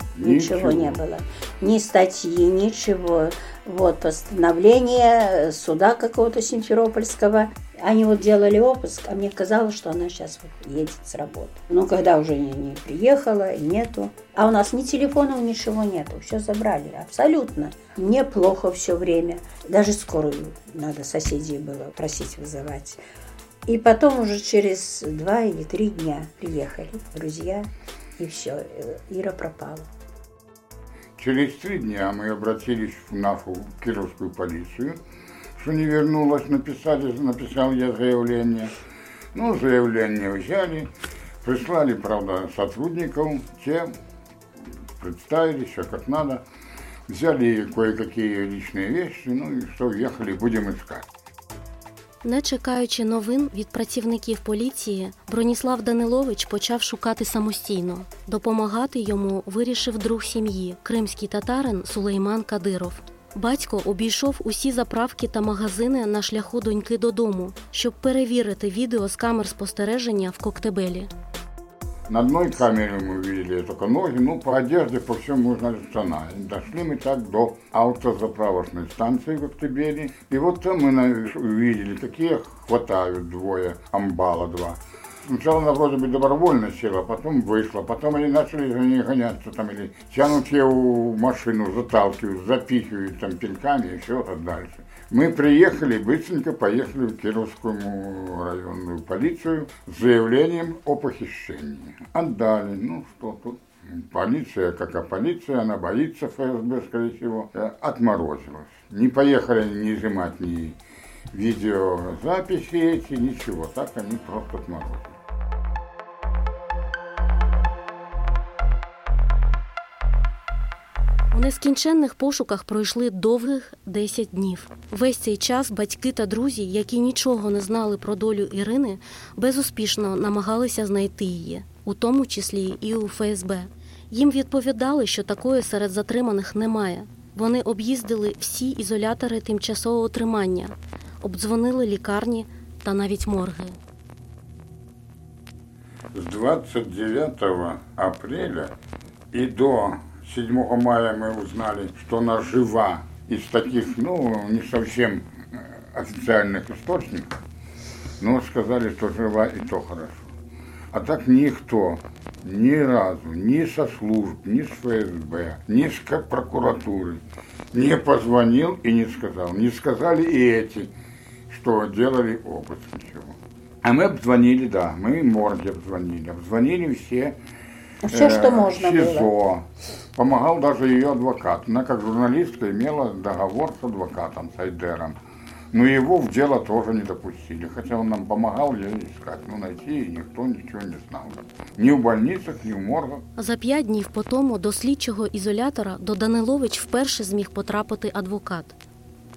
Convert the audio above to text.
Ничего не было. Ни статьи, ничего. Вот постановление суда какого-то Симферопольского. Они вот делали обыск, а мне казалось, что она сейчас вот едет с работы. Но когда уже не, не приехала, нету. А у нас ни телефонов, ничего нету. Все забрали. Абсолютно. Мне плохо все время. Даже скорую надо соседей было просить вызывать. И потом уже через два или три дня приехали друзья. И все, Ира пропала. Через три дня мы обратились в нашу кировскую полицию, что не вернулась, написали, написал я заявление. Ну, заявление взяли, прислали, правда, сотрудников, те представили все как надо, взяли кое-какие личные вещи, ну и что, уехали, будем искать. Не чекаючи новин від працівників поліції, Броніслав Данилович почав шукати самостійно. Допомагати йому вирішив друг сім'ї, кримський татарин Сулейман Кадиров. Батько обійшов усі заправки та магазини на шляху доньки додому, щоб перевірити відео з камер спостереження в Коктебелі. На одной камере мы увидели только ноги, ну, по одежде, по всему узнали, что она. Дошли мы так до автозаправочной станции в Октябре. И вот там мы увидели, какие хватают двое, амбала два. Сначала она вроде бы добровольно села, потом вышла, потом они начали за ней гоняться там или тянут ее в машину, заталкивают, запихивают там пинками и все дальше. Мы приехали, быстренько поехали в Кировскую районную полицию с заявлением о похищении. Отдали, ну что тут. Полиция, какая полиция, она боится ФСБ, скорее всего, э, отморозилась. Не поехали не изымать ни видеозаписи эти, ничего. Так они просто отморозились. У нескінченних пошуках пройшли довгих 10 днів. Весь цей час батьки та друзі, які нічого не знали про долю Ірини, безуспішно намагалися знайти її, у тому числі і у ФСБ. Їм відповідали, що такої серед затриманих немає. Вони об'їздили всі ізолятори тимчасового тримання, обдзвонили лікарні та навіть морги. С 29 апреля и до 7 мая мы узнали, что она жива из таких, ну, не совсем э, официальных источников, но сказали, что жива и то хорошо. А так никто ни разу ни со служб, ни с ФСБ, ни с прокуратуры не позвонил и не сказал. Не сказали и эти, что делали обыск ничего. А мы обзвонили, да, мы морге обзвонили, обзвонили все. Все, э, что можно СИЗО. было. Помогал даже ее адвокат. Она как журналистка имела договор с адвокатом, с Айдером. Но его в дело тоже не допустили, хотя он нам помогал ее искать. Ну, найти її ніхто нічого не знав. Ні в больницях, ні в моргах. За п'ять днів по тому до слідчого ізолятора до Данилович вперше зміг потрапити адвокат.